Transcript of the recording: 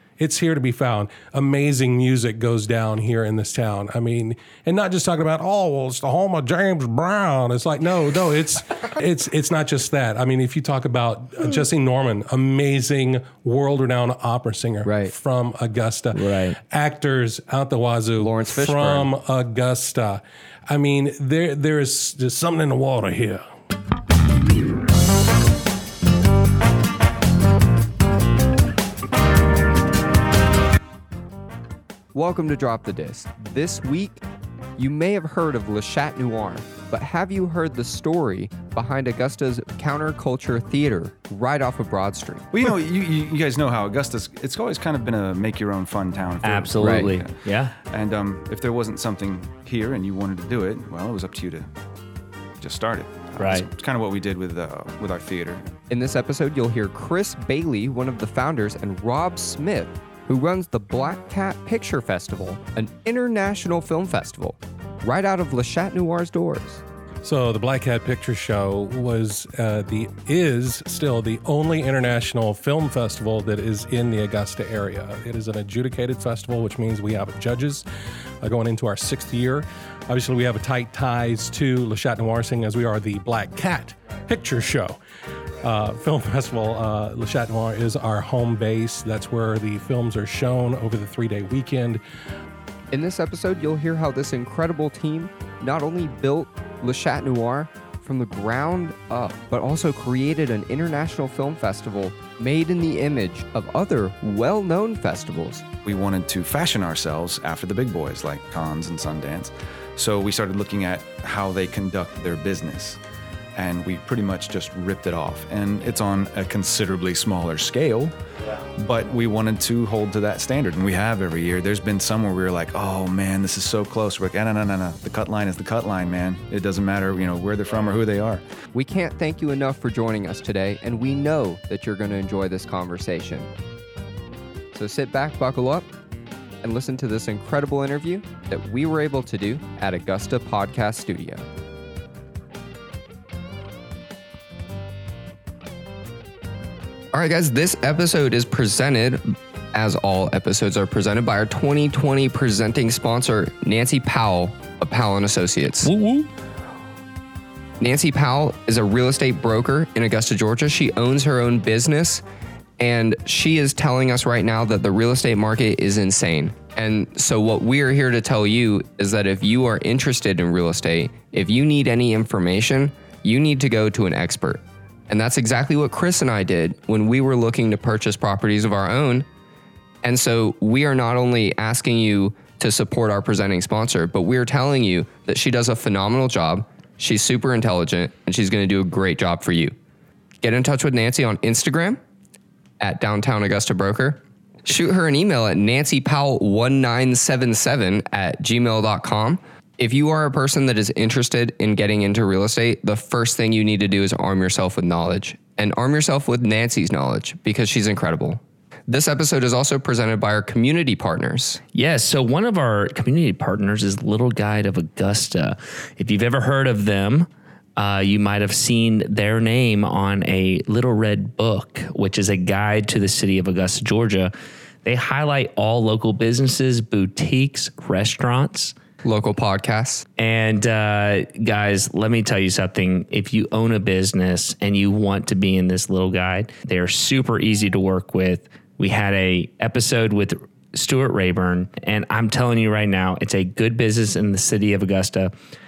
it's here to be found. Amazing music goes down here in this town. I mean, and not just talking about oh, well, it's the home of James Brown. It's like no, no, it's it's it's not just that. I mean, if you talk about uh, Jesse Norman, amazing world-renowned opera singer Right. from Augusta, Right. Actors out the wazoo, Lawrence Fishburne. from Augusta. I mean, there there is there's something in the water here. Welcome to Drop the Disc. This week, you may have heard of Le Chat Noir, but have you heard the story behind Augusta's counterculture theater right off of Broad Street? Well, you know, you, you, you guys know how Augusta's, it's always kind of been a make your own fun town. for- Absolutely. Right. Yeah. And um, if there wasn't something here and you wanted to do it, well, it was up to you to just start it. Right. It's kind of what we did with, uh, with our theater. In this episode, you'll hear Chris Bailey, one of the founders, and Rob Smith, who runs the Black Cat Picture Festival, an international film festival, right out of Le Chat Noir's doors. So the Black Hat Picture Show was uh, the is still the only international film festival that is in the Augusta area. It is an adjudicated festival, which means we have judges uh, going into our sixth year. Obviously, we have a tight ties to Le Chat Noir, seeing as we are the Black Cat Picture Show uh, film festival. Uh, Le Chat Noir is our home base. That's where the films are shown over the three-day weekend. In this episode, you'll hear how this incredible team not only built Le Chat Noir from the ground up, but also created an international film festival made in the image of other well known festivals. We wanted to fashion ourselves after the big boys like Cannes and Sundance. So we started looking at how they conduct their business. And we pretty much just ripped it off. And it's on a considerably smaller scale, but we wanted to hold to that standard. And we have every year. There's been some where we were like, oh man, this is so close. We're like, "Ah, no, no, no, no. The cut line is the cut line, man. It doesn't matter, you know, where they're from or who they are. We can't thank you enough for joining us today, and we know that you're going to enjoy this conversation. So sit back, buckle up, and listen to this incredible interview that we were able to do at Augusta Podcast Studio. All right, guys, this episode is presented, as all episodes are presented, by our 2020 presenting sponsor, Nancy Powell of Powell and Associates. Nancy Powell is a real estate broker in Augusta, Georgia. She owns her own business and she is telling us right now that the real estate market is insane. And so, what we are here to tell you is that if you are interested in real estate, if you need any information, you need to go to an expert. And that's exactly what Chris and I did when we were looking to purchase properties of our own. And so we are not only asking you to support our presenting sponsor, but we are telling you that she does a phenomenal job. She's super intelligent and she's going to do a great job for you. Get in touch with Nancy on Instagram at Downtown Augusta Broker. Shoot her an email at nancypowell1977 at gmail.com. If you are a person that is interested in getting into real estate, the first thing you need to do is arm yourself with knowledge and arm yourself with Nancy's knowledge because she's incredible. This episode is also presented by our community partners. Yes. So one of our community partners is Little Guide of Augusta. If you've ever heard of them, uh, you might have seen their name on a little red book, which is a guide to the city of Augusta, Georgia. They highlight all local businesses, boutiques, restaurants. local podcasts. And uh, guys, let me tell you something. If you own a business and you want to be in this little guide, they are super easy to work with. We had a episode with Stuart Rayburn, and I'm telling you right now, it's a good business in the city of Augusta.